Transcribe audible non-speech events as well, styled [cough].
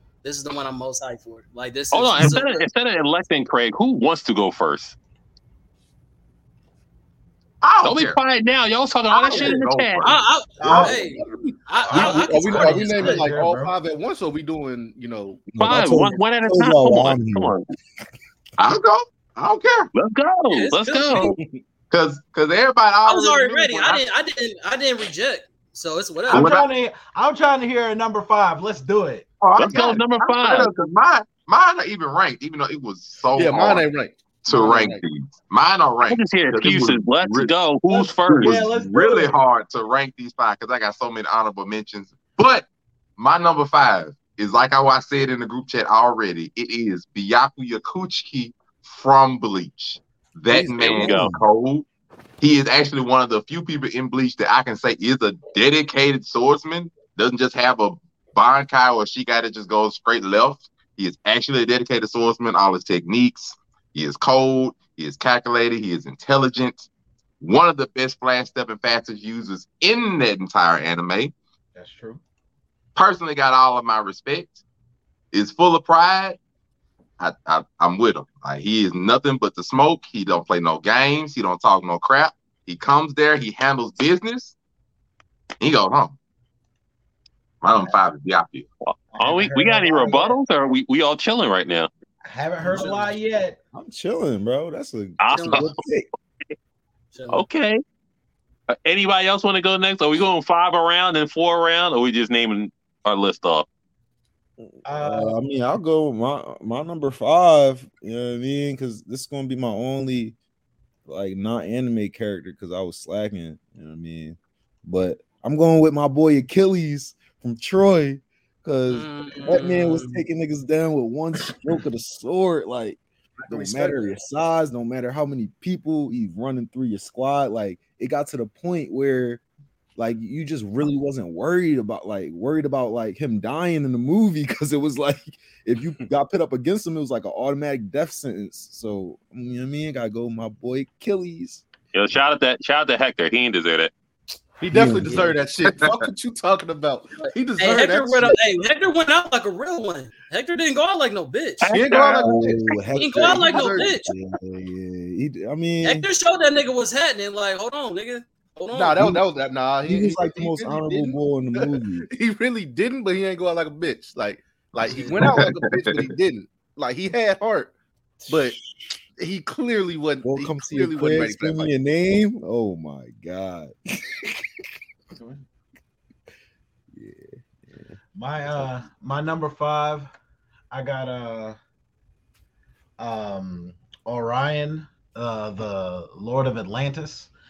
This is the one I'm most hyped for. Like this. Hold is, on. this is Instead of, instead of electing Craig, who wants to go first? I Don't don't be care. quiet now. Y'all talking all that shit in the Go chat. for it. I, I, Oh. hey, I, We- I, I, we- are can we, start are we this. naming Look, like bro, all bro. five at once, or we doing you know? Look, I Five, told- one, one at a told time. Come y'all why on, I'm come here. on. I'll go. I don't care. Let's go. Yeah, it's Oh, Let's good, go. Cause cause everybody I already was already knew ready. when I didn't. I didn't. I didn't reject. So it's I'm When whatever. I- trying to. I'm trying to hear a number five. Let's do it. Oh, I Let's got go it. number I put it five. up 'cause mine mine are even ranked, even though it was so Yeah, hard mine ain't right. to mine ain't rank ranked. these. Mine are I ranked. just hear 'cause it was excuses. Let's re- go. Who's Let's- it first? was Yeah, let's do really it. hard to rank these five because I got so many honorable mentions. But my number five is like how I said in the group chat already. It is Biaku Yakuchki from Bleach. That He's There we man go. is cold. He is actually one of the few people in Bleach that I can say is a dedicated swordsman. Doesn't just have a Bankai or Shikai that just goes straight left. He is actually a dedicated swordsman. All his techniques. He is cold. He is calculated. He is intelligent one of the best flash step and fastest users in that entire anime. That's true. Personally, got all of my respect. Is full of pride. I, I I'm with him. Like, he is nothing but the smoke. He don't play no games. He don't talk no crap. He comes there. He handles business. He goes home. My number five is Yaku. Oh, we, we got any rebuttals or we, we all chilling right now? I haven't heard a lie yet. I'm chilling, bro. That's a, Ah, that's a good pick. So, okay. Uh, Anybody else want to go next? Are we going five around and four around, or we just naming our list off? Uh, Uh, I mean, I'll go with my my number five. You know what I mean? Because this is gonna be my only like not anime character because I was slacking. You know what I mean? But I'm going with my boy Achilles from Troy because that man Mm. was taking niggas down with one stroke of the sword. Like, can don't respect matter your size, don't matter how many people you running through your squad. Like, it got to the point where like you just really wasn't worried about like worried about like him dying in the movie [laughs] because it was like if [laughs] you got put up against him, it was like an automatic death sentence. So you know what I mean? Gotta go, with my boy Achilles. Yo, shout out that shout out to Hector. He ain't deserve it. He definitely Yeah. deserved that shit. Fuck what you talking about. He deserved hey, Hector that. went shit. out, hey, Hector went out like a real one. Hector didn't go out like no bitch. He ain't go out like a bitch. Hector, He go out like no Hector. bitch. Yeah, Oh, yeah, yeah. He d- I mean, Hector showed that nigga what's happening. Like, hold on, nigga. Hold on. Nah, that was that was that. Nah, he was like the he most really honorable didn't. boy in the movie. He really didn't, but he ain't go out like a bitch. Like like he went out like a bitch, but he didn't. Like he had heart, but he clearly wasn't. Well, he come see clearly your wasn't crib, ready for give that me fight. your name. Oh my [laughs] god. Yeah. my uh, my number five. I got uh, um, Orion, uh, the Lord of Atlantis.